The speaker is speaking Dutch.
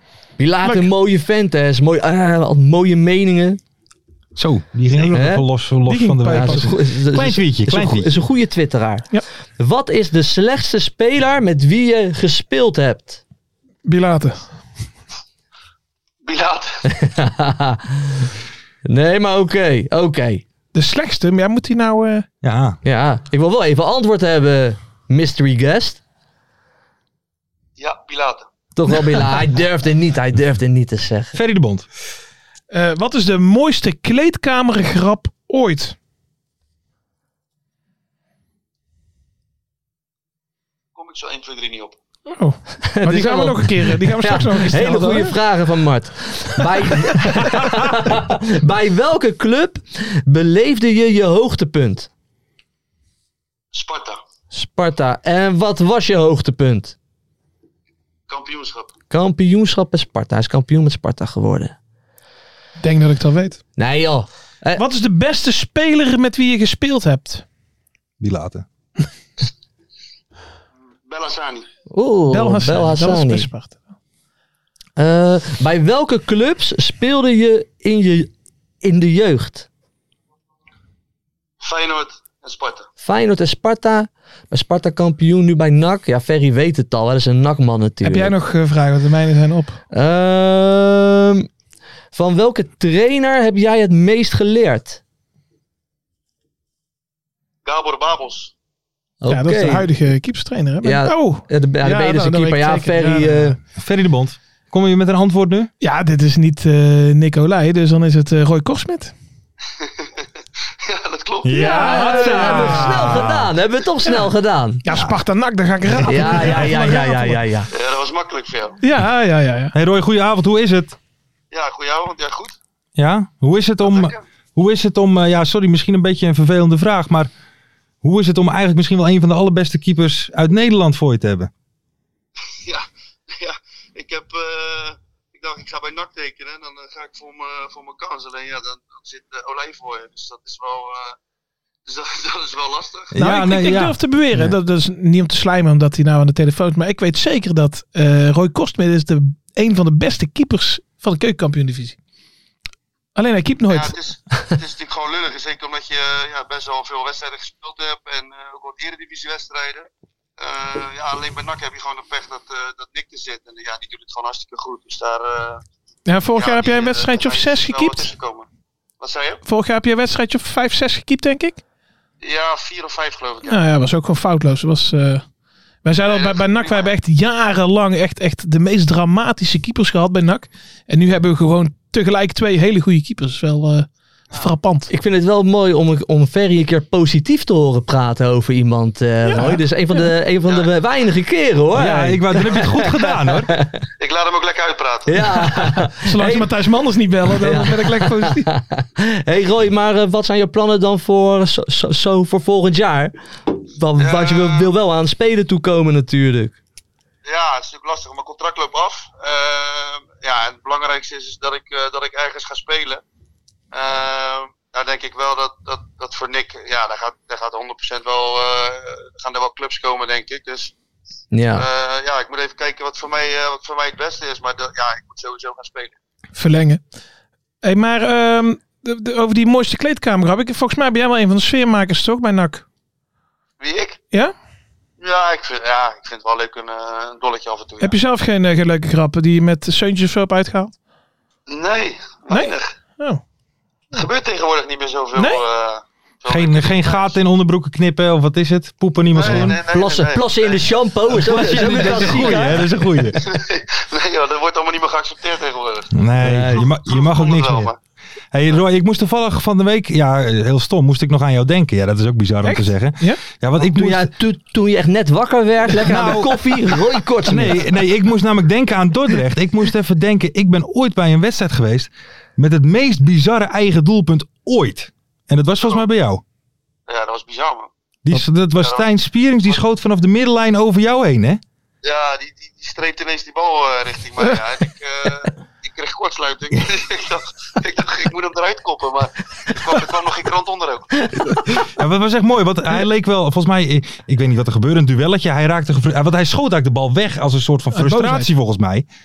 Bilaten, Lekker. mooie vent, hè. Is mooi, ah, wat mooie meningen. Zo, die ging ook nog Hè? even los, los ging van de pijpen. Ja, weg. is een goe- is- is- Klein tweetje, is klein een goe- tweetje. Is een goede twitteraar. Ja. Wat is de slechtste speler met wie je gespeeld hebt? Bilaten. Pilaten. nee, maar oké, oké. De slechtste, maar ja, moet hij nou... eh, Ja, Ja, ik wil wel even antwoord hebben, mystery guest. Ja, Pilaten. Toch wel Bila. hij durfde niet, hij durfde niet te zeggen. Ferry de Bond. eh, wat is de mooiste kleedkamergrap ooit? Kom ik zo 1, 2, 3 niet op. Oh, maar die gaan we wel- nog een keer... eh, Die gaan we straks nog een keer stellen. Hele goede hoor. vragen van Mart. Bij, bij welke club beleefde je je hoogtepunt? Sparta. Sparta. En wat was je hoogtepunt? Kampioenschap. Kampioenschap bij Sparta. Hij is kampioen met Sparta geworden. Ik denk dat ik dat weet. Nee joh. Wat is de beste speler met wie je gespeeld hebt? Die laten. Bellassani. Oeh, Bel Hassani. Oh, Bel Dat was Hassani. bij Sparta. Eh, bij welke clubs speelde je in, je in de jeugd? Feyenoord en Sparta. Feyenoord en Sparta. Bij Sparta kampioen, nu bij NAC. Ja, Ferry weet het al. hè. Dat is een NAC-man Heb natuurlijk. jij nog eh, vragen? Want de mijne zijn op. Ehm, van welke trainer heb jij het meest geleerd? Gabor Babels. Ja, dat is de Oké. huidige keepstrainer. Hè? Ben- Ja. Oh, Ja, de, ja, de Ja, Bede is nou, een dat keeper. weet ik Ja, zeker. Ferry. Ja, ja, ja. eh, Ferry de Bond. Kom je met een antwoord nu? ja, dit is niet eh Nicolai, dus dan is het eh, Roy Korsmit. ja, dat klopt. ja, dat hebben we snel gedaan. Hebben we toch snel gedaan. Ja, Sparta NAC, daar ga ik raden. Ja, ja, ja, ja, ja, ja. ja. Ja, dat was makkelijk voor jou. Ja, ja, ja. ja. Hey Roy, goedenavond. Hoe is het? Ja, goedenavond. Ja, goed. Ja, hoe is het om... Lekker. Hoe is het om... eh, Ja, sorry, misschien een beetje een vervelende vraag, maar... Hoe is het om eigenlijk misschien wel een van de allerbeste keepers uit Nederland voor je te hebben? Ja, ja. Ik heb... eh, ik dacht, ik ga bij NAC tekenen. En dan eh, ga ik voor mijn, voor mijn kans. Alleen ja, dan, dan zit eh, Olij voor je. Dus dat is wel... eh, dus dat, dat is wel lastig. Nou, ik, ik- ik durf te beweren, dat, dat is niet om te slijmen omdat hij nou aan de telefoon is, maar ik weet zeker dat eh, Roy Korsmit is de, een van de beste keepers van de keukenkampioen-divisie. Alleen hij keept nooit. Ja, het is, het is natuurlijk gewoon lullig. Zeker omdat je eh, ja, best wel veel wedstrijden gespeeld hebt. En eh, ook wat eredivisiewedstrijden. Eh ja, alleen bij NAC heb je gewoon de pech dat, eh dat Nick er zit. En eh, ja, die doet het gewoon hartstikke goed. Dus daar... eh, Ja, vorig ja, jaar heb die, jij een eh, wedstrijdje of daar zes is wel wat gekiept. tussenkomen. Wat zei je? Vorig jaar heb jij een wedstrijdje of vijf, zes gekiept, denk ik. Ja, vier of vijf geloof ik. Ja. Nou ja, was ook gewoon foutloos. Was, eh, Wij zeiden al, bij, bij NAC, wij hebben echt jarenlang echt, echt de meest dramatische keepers gehad bij NAC. En nu hebben we gewoon tegelijk twee hele goede keepers. Wel eh, frappant. Ik vind het wel mooi om, om Ferry een keer positief te horen praten over iemand. eh Roy. Dus een van, de, een van de weinige keren hoor. Ja, ik wou, dan heb je het goed gedaan hoor. Ik laat hem ook lekker uitpraten. Ja. Zolang ze Hey. Matthijs Manders niet bellen, dan Ja. ben ik lekker positief. hey Roy, maar eh, wat zijn je plannen dan voor, zo, zo- zo voor volgend jaar? Want, Ja. want je wil, wil wel aan spelen toekomen natuurlijk. Ja, het is natuurlijk lastig. Mijn contract loopt af. Ehm, ja, en het belangrijkste is, is dat, ik, eh, dat ik ergens ga spelen. Ehm nou denk ik wel dat, dat, dat voor Nick, ja, daar gaat, daar gaat 100% wel, eh, gaan er wel clubs komen, denk ik. Dus Ja. eh, ja, ik moet even kijken wat voor mij, eh, wat voor mij het beste is. Maar dat- ja, ik moet sowieso gaan spelen. Verlengen. Hey, maar ehm, de- de- over die mooiste kleedkamer heb ik. Volgens mij ben jij wel een van de sfeermakers toch bij NAC? Wie ik? Ja? Ja, ik vind, ja, ik vind het wel leuk een, eh, een dolletje af en toe. ja. Heb je zelf geen, eh, geen leuke grappen die je met Seuntjes of zo hebt uitgehaald? Nee, weinig. Oh. Er gebeurt tegenwoordig niet meer zoveel. Nee? eh, zoveel- Geen, geen gaten in onderbroeken knippen of wat is het? Poepen niemand Nee, schoon. nee, nee, plassen nee, plassen in de shampoo is ook is ook een Dat is een klassieker. goeie, hè? Dat is een goeie. nee. nee, joh, dat wordt allemaal niet meer geaccepteerd tegenwoordig. Nee, je, ma- je mag ook Vroeger niks wel, meer. maar- Hey Roy, ik moest toevallig van de week, ja, heel stom, moest ik nog aan jou denken. Ja, dat is ook bizar om Echt? te zeggen. Ja? Ja, want ik Toen, moest, Oh, jij- to- toen je echt net wakker werd, lekker aan de koffie, Roy Kortsmit. nee, nee, ik moest namelijk denken aan Dordrecht. Ik moest even denken, ik ben ooit bij een wedstrijd geweest met het meest bizarre eigen doelpunt ooit. En dat was volgens mij bij jou. Ja, dat was bizar, man. Die, s- dat was Stijn Spierings, die schoot vanaf de middenlijn over jou heen, hè? Ja, die, die, die streept ineens die bal eh, richting mij. Ja, en ik, eh, ik kreeg kortsluiting. ik, dacht, ik dacht, ik moet hem eruit koppen, maar er kwam, er kwam nog geen krant onder ook. Ja, dat was echt mooi, want hij leek wel, volgens mij, ik, ik weet niet wat er gebeurde, een duelletje. Hij raakte, gefru- eh, want hij schoot eigenlijk de bal weg als een soort van Uit boosheid. frustratie, volgens mij.